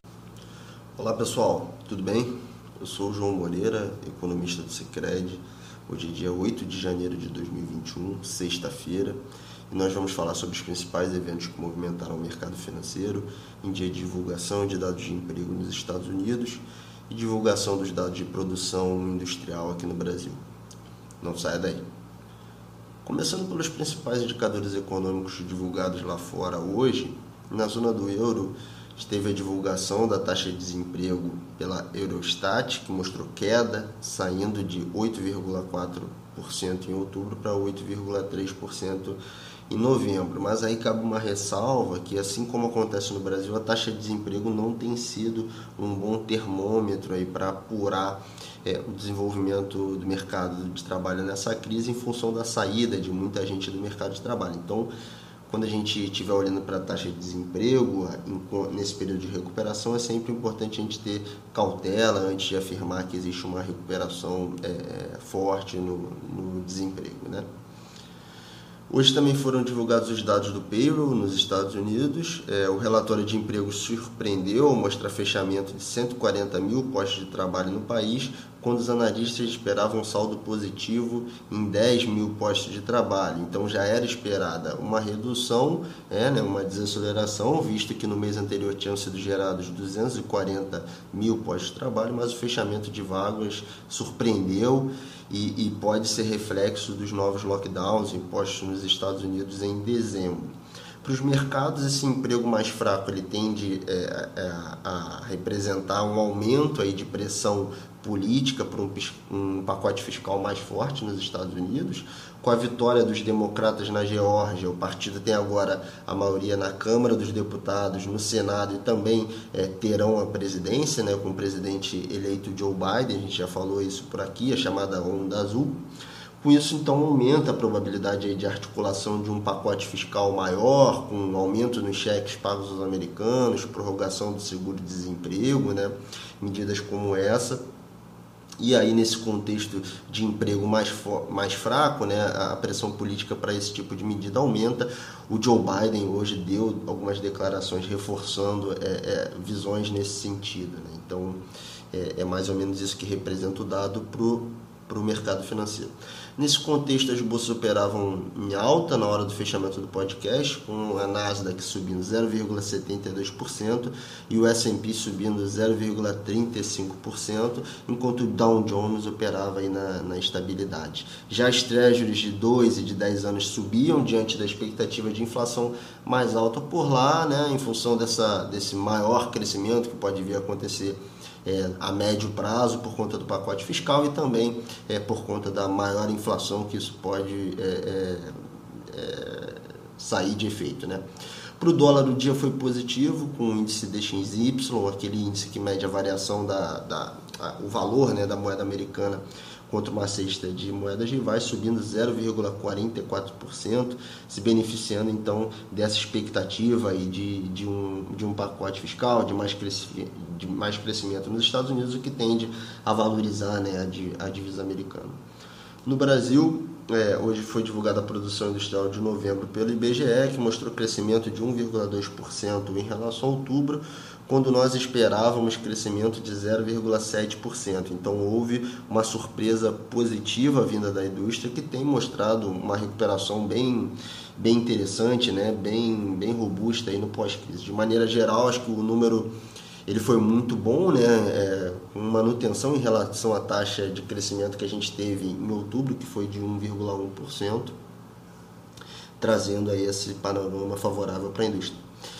Olá pessoal, tudo bem? Eu sou o João Moreira, economista do Cicred. Hoje é dia 8 de janeiro de 2021, sexta-feira, e nós vamos falar sobre os principais eventos que movimentaram o mercado financeiro em dia de divulgação de dados de emprego nos Estados Unidos e divulgação dos dados de produção industrial aqui no Brasil. Não saia daí. Começando pelos principais indicadores econômicos divulgados lá fora hoje, na zona do euro teve a divulgação da taxa de desemprego pela Eurostat, que mostrou queda, saindo de 8,4% em outubro para 8,3% em novembro. Mas aí cabe uma ressalva que, assim como acontece no Brasil, a taxa de desemprego não tem sido um bom termômetro para apurar é, o desenvolvimento do mercado de trabalho nessa crise em função da saída de muita gente do mercado de trabalho. Então, quando a gente estiver olhando para a taxa de desemprego, nesse período de recuperação, é sempre importante a gente ter cautela antes de afirmar que existe uma recuperação é, forte no, no desemprego. Né? Hoje também foram divulgados os dados do payroll nos Estados Unidos. É, o relatório de emprego surpreendeu ao mostrar fechamento de 140 mil postos de trabalho no país, quando os analistas esperavam um saldo positivo em 10 mil postos de trabalho. Então já era esperada uma redução, é, né, uma desaceleração, visto que no mês anterior tinham sido gerados 240 mil postos de trabalho, mas o fechamento de vagas surpreendeu e, e pode ser reflexo dos novos lockdowns impostos nos Estados Unidos em dezembro. Para os mercados, esse emprego mais fraco ele tende é, é, a representar um aumento aí de pressão política para um, um, pacote fiscal mais forte nos Estados Unidos. Com a vitória dos democratas na Geórgia, o partido tem agora a maioria na Câmara dos Deputados, no Senado e também é, terão a presidência, né, com o presidente eleito Joe Biden, a gente já falou isso por aqui, a chamada Onda Azul. Com isso, então, aumenta a probabilidade de articulação de um pacote fiscal maior, com um aumento nos cheques pagos aos americanos, prorrogação do seguro-desemprego, né? medidas como essa e aí, nesse contexto de emprego mais, mais fraco, né, a pressão política para esse tipo de medida aumenta. O Joe Biden hoje deu algumas declarações reforçando é, é, visões nesse sentido. Né? Então, é, é, mais ou menos isso que representa o dado para o mercado financeiro. Nesse contexto, as bolsas operavam em alta na hora do fechamento do podcast, com a Nasdaq subindo 0,72% e o S&P subindo 0,35%, enquanto o Dow Jones operava aí na, na estabilidade. Já as treasuries de 2 e de 10 anos subiam diante da expectativa de inflação mais alta por lá, né, em função dessa, desse maior crescimento que pode vir a acontecer é, a médio prazo por conta do pacote fiscal e também é, por conta da maior inflação que isso pode é, é, é sair de efeito. Né? Para o dólar, o dia foi positivo, com o índice DXY, aquele índice que mede a variação da, da a, o valor né, da moeda americana contra uma cesta de moedas rivais, subindo 0,44%, se beneficiando então dessa expectativa aí de, de, um, de um pacote fiscal, de mais, de mais crescimento nos Estados Unidos, o que tende a valorizar né, a, a divisa americana. No Brasil, é, hoje foi divulgada a produção industrial de novembro pelo IBGE, que mostrou crescimento de 1,2% em relação a outubro, quando nós esperávamos crescimento de 0,7%. Então houve uma surpresa positiva vinda da indústria que tem mostrado uma recuperação bem, bem interessante, né? bem, bem robusta aí no pós-crise. De maneira geral, acho que o número ele foi muito bom, né? É, manutenção em relação à taxa de crescimento que a gente teve em outubro, que foi de 1,1%, trazendo aí esse panorama favorável para a indústria.